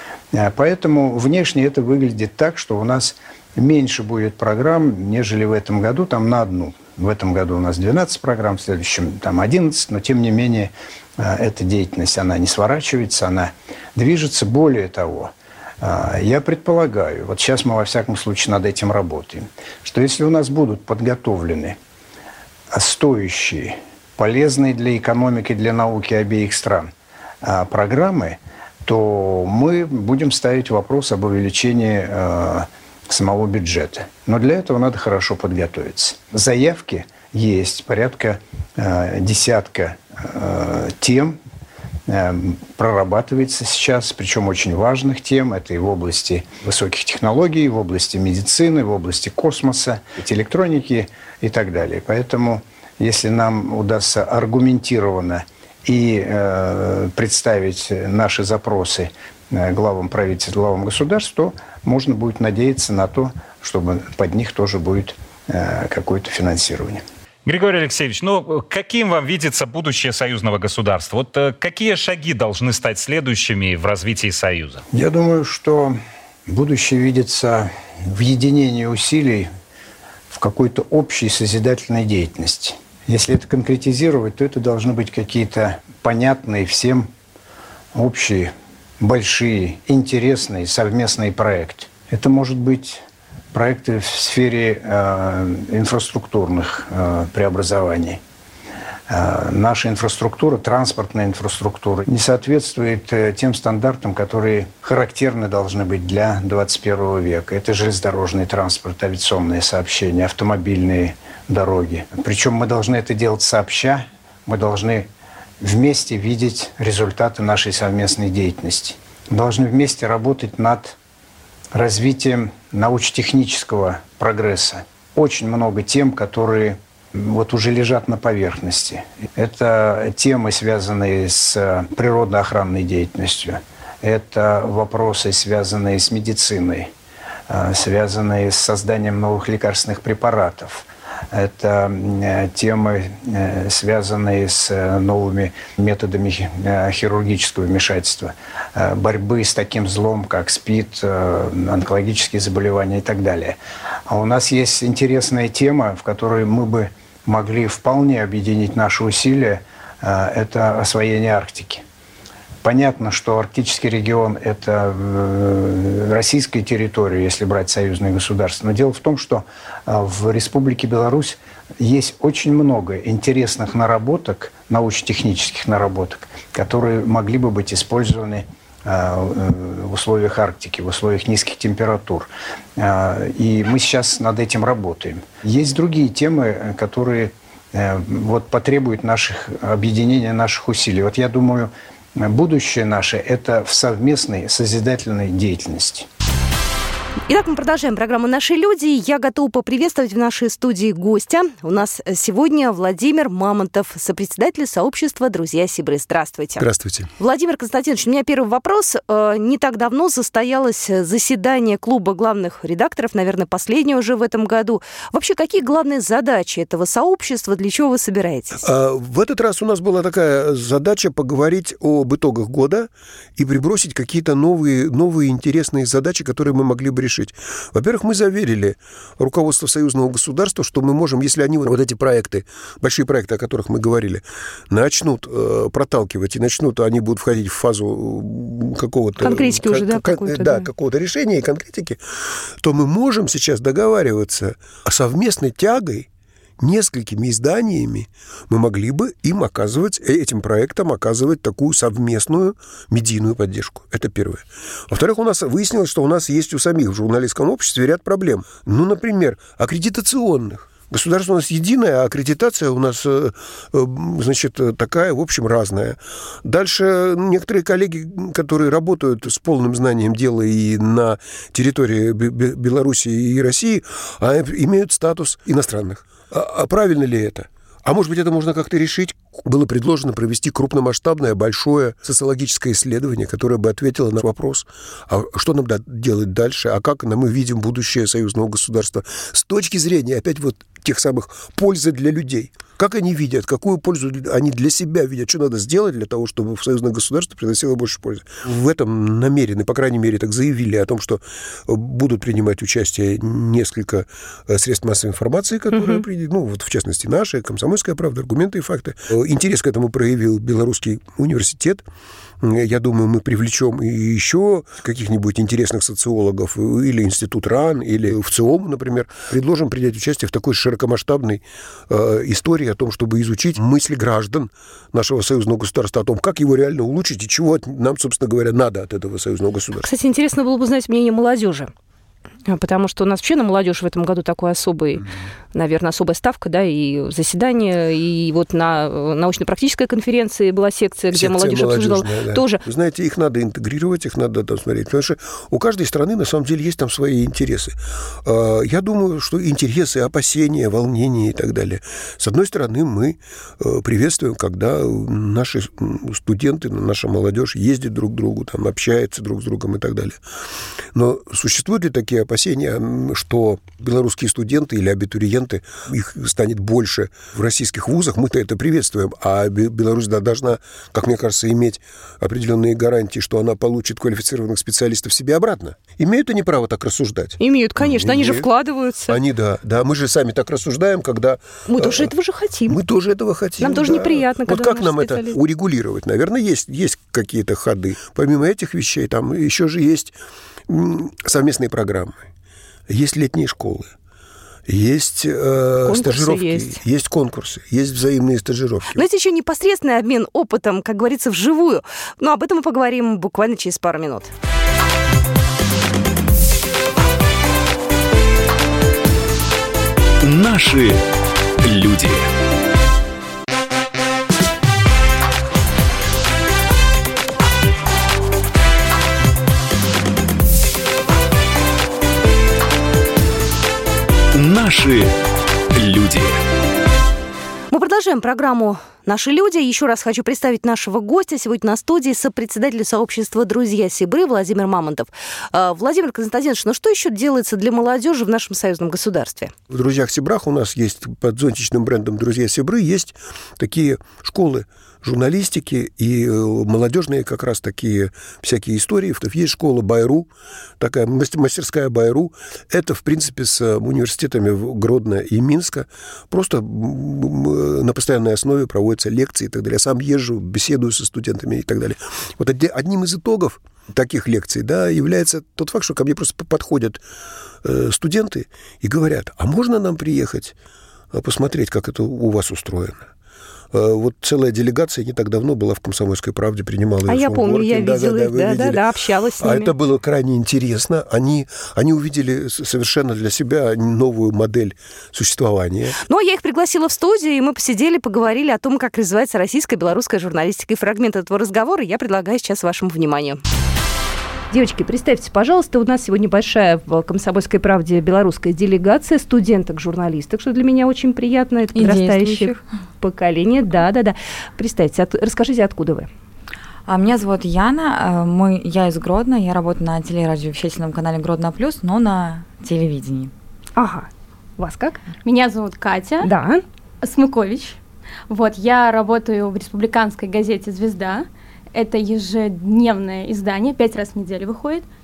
А, поэтому внешне это выглядит так, что у нас меньше будет программ, нежели в этом году, там на одну. В этом году у нас 12 программ, в следующем там 11, но тем не менее а, эта деятельность, она не сворачивается, она движется. Более того, а, я предполагаю, вот сейчас мы во всяком случае над этим работаем, что если у нас будут подготовлены стоящие, полезные для экономики, для науки обеих стран а, программы, то мы будем ставить вопрос об увеличении самого бюджета. Но для этого надо хорошо подготовиться. Заявки есть, порядка десятка Э, тем э, прорабатывается сейчас, причем очень важных тем. Это и в области высоких технологий, в области медицины, в области космоса, электроники и так далее. Поэтому, если нам удастся аргументированно и э, представить наши запросы э, главам правительств, главам государств, то можно будет надеяться на то, чтобы под них тоже будет э, какое-то финансирование. Григорий Алексеевич, ну каким вам видится будущее союзного государства? Вот э, какие шаги должны стать следующими в развитии Союза? Я думаю, что будущее видится в единении усилий в какой-то общей созидательной деятельности. Если это конкретизировать, то это должны быть какие-то понятные всем общие, большие, интересные совместные проекты. Это может быть проекты в сфере э, инфраструктурных э, преобразований. Э, наша инфраструктура, транспортная инфраструктура не соответствует э, тем стандартам, которые характерны должны быть для 21 века. Это железнодорожный транспорт, авиационные сообщения, автомобильные дороги. Причем мы должны это делать сообща, мы должны вместе видеть результаты нашей совместной деятельности. Должны вместе работать над развитием научно-технического прогресса. Очень много тем, которые вот уже лежат на поверхности. Это темы, связанные с природоохранной деятельностью. Это вопросы, связанные с медициной, а, связанные с созданием новых лекарственных препаратов – это э, темы, э, связанные с э, новыми методами хирургического вмешательства, борьбы с таким злом, как СПИД, онкологические заболевания и так далее. А у нас есть интересная тема, в которой мы бы могли вполне объединить наши усилия, это освоение Арктики. Понятно, что арктический регион – это э, российская территория, если брать союзные государства. Но дело в том, что э, в Республике Беларусь есть очень много интересных наработок, научно-технических наработок, которые могли бы быть использованы э, в условиях Арктики, в условиях низких температур. И мы сейчас над этим работаем. Есть другие темы, которые вот, потребуют наших, объединения наших усилий. Вот я думаю, будущее наше – это в совместной созидательной деятельности. Итак, мы продолжаем программу «Наши люди». Я готова поприветствовать в нашей студии гостя. У нас сегодня Владимир Мамонтов, сопредседатель сообщества «Друзья Сибры». Здравствуйте. Здравствуйте. Владимир Константинович, у меня первый вопрос. Э, не так давно состоялось заседание клуба главных редакторов, наверное, последнее уже в этом году. Вообще, какие главные задачи этого сообщества, для чего вы собираетесь? А, в этот раз у нас была такая задача поговорить об итогах года и прибросить какие-то новые, новые интересные задачи, которые мы могли бы решить? Во-первых, мы заверили руководство союзного государства, что мы можем, если они вот эти проекты, большие проекты, о которых мы говорили, начнут э, проталкивать и начнут, они будут входить в фазу какого-то... Конкретики уже, да, какого-то? Да, да, какого-то решения и конкретики, то мы можем сейчас договариваться о совместной тягой несколькими изданиями мы могли бы им оказывать, этим проектам оказывать такую совместную медийную поддержку. Это первое. Во-вторых, у нас выяснилось, что у нас есть у самих в журналистском обществе ряд проблем. Ну, например, аккредитационных. Государство у нас единое, а аккредитация у нас, э, э, значит, такая, в общем, разная. Дальше некоторые коллеги, которые работают с полным знанием дела и на территории Беларуси и России, а, имеют статус иностранных. А, а правильно ли это? А может быть, это можно как-то решить? Было предложено провести крупномасштабное, большое социологическое исследование, которое бы ответило на вопрос, а что нам делать дальше, а как мы видим будущее союзного государства с точки зрения, опять вот тех самых пользы для людей. Как они видят, какую пользу они для себя видят, что надо сделать для того, чтобы в союзное государство приносило больше пользы. В этом намерены, по крайней мере, так заявили о том, что будут принимать участие несколько э, средств массовой информации, которые, угу. ну, вот в частности, наши, «Комсомольская правда», «Аргументы и факты». Э, интерес к этому проявил Белорусский университет. Я думаю, мы привлечем и еще каких-нибудь интересных социологов или Институт РАН, или в ЦИОМ, например. Предложим принять участие в такой широкомасштабной э, истории о том, чтобы изучить мысли граждан нашего союзного государства, о том, как его реально улучшить и чего нам, собственно говоря, надо от этого союзного государства. Кстати, интересно было бы узнать мнение молодежи. Потому что у нас вообще на молодежь в этом году такой особый, наверное, особая ставка, да, и заседание, и вот на э, научно-практической конференции была секция, где секция молодежь обсуждала да. тоже. Вы знаете, их надо интегрировать, их надо там смотреть, потому что у каждой страны на самом деле есть там свои интересы. А, я думаю, что интересы, опасения, волнения и так далее. С одной стороны, мы э, приветствуем, когда наши студенты, наша молодежь ездит друг к другу, там общается друг с другом и так далее. Но существуют ли такие опасения? опасения, что белорусские студенты или абитуриенты, их станет больше в российских вузах, мы-то это приветствуем, а Беларусь да, должна, как мне кажется, иметь определенные гарантии, что она получит квалифицированных специалистов себе обратно. Имеют они право так рассуждать? Имеют, конечно, Имеют. они же вкладываются. Они, да, да, мы же сами так рассуждаем, когда... Мы тоже э, этого же хотим. Мы тоже этого хотим. Нам тоже да. неприятно, когда Вот как нам это урегулировать? Наверное, есть, есть какие-то ходы. Помимо этих вещей, там еще же есть совместные программы, есть летние школы, есть э, стажировки, есть. есть конкурсы, есть взаимные стажировки. Но есть еще непосредственный обмен опытом, как говорится, вживую. Но об этом мы поговорим буквально через пару минут. Наши люди. Наши люди. Мы продолжаем программу «Наши люди». Еще раз хочу представить нашего гостя. Сегодня на студии сопредседатель сообщества «Друзья Сибры» Владимир Мамонтов. А, Владимир Константинович, ну что еще делается для молодежи в нашем союзном государстве? В «Друзьях Сибрах» у нас есть под зонтичным брендом «Друзья Сибры» есть такие школы журналистики и э, молодежные как раз такие всякие истории. Есть школа Байру, такая мастерская Байру. Это, в принципе, с э, университетами Гродно и Минска. Просто на постоянной основе проводятся лекции и так далее. Я сам езжу, беседую со студентами и так далее. Вот одним из итогов таких лекций да, является тот факт, что ко мне просто подходят э, студенты и говорят, а можно нам приехать посмотреть, как это у вас устроено? Э, вот целая делегация не так давно была в «Комсомольской правде», принимала А я помню, я да, видела их, да, да, да, общалась с а ними. А это было крайне интересно. Они, они увидели совершенно для себя новую модель существования. Ну, а я их пригласила в студию, и мы посидели, поговорили о том, как развивается российская белорусская журналистика. И фрагмент этого разговора я предлагаю сейчас вашему вниманию. Девочки, представьте, пожалуйста, у нас сегодня большая в «Комсомольской правде» белорусская делегация студенток-журналисток, что для меня очень приятно. Это подрастающее поколение. Да-да-да. Представьте, от, расскажите, откуда вы? А меня зовут Яна, э, мы, я из Гродно, я работаю на телерадиовещательном канале Гродно Плюс, но на телевидении. Ага. Вас как? Меня зовут Катя. Да. Смыкович. Вот, я работаю в республиканской газете «Звезда». Это ежедневное издание, пять раз в неделю выходит.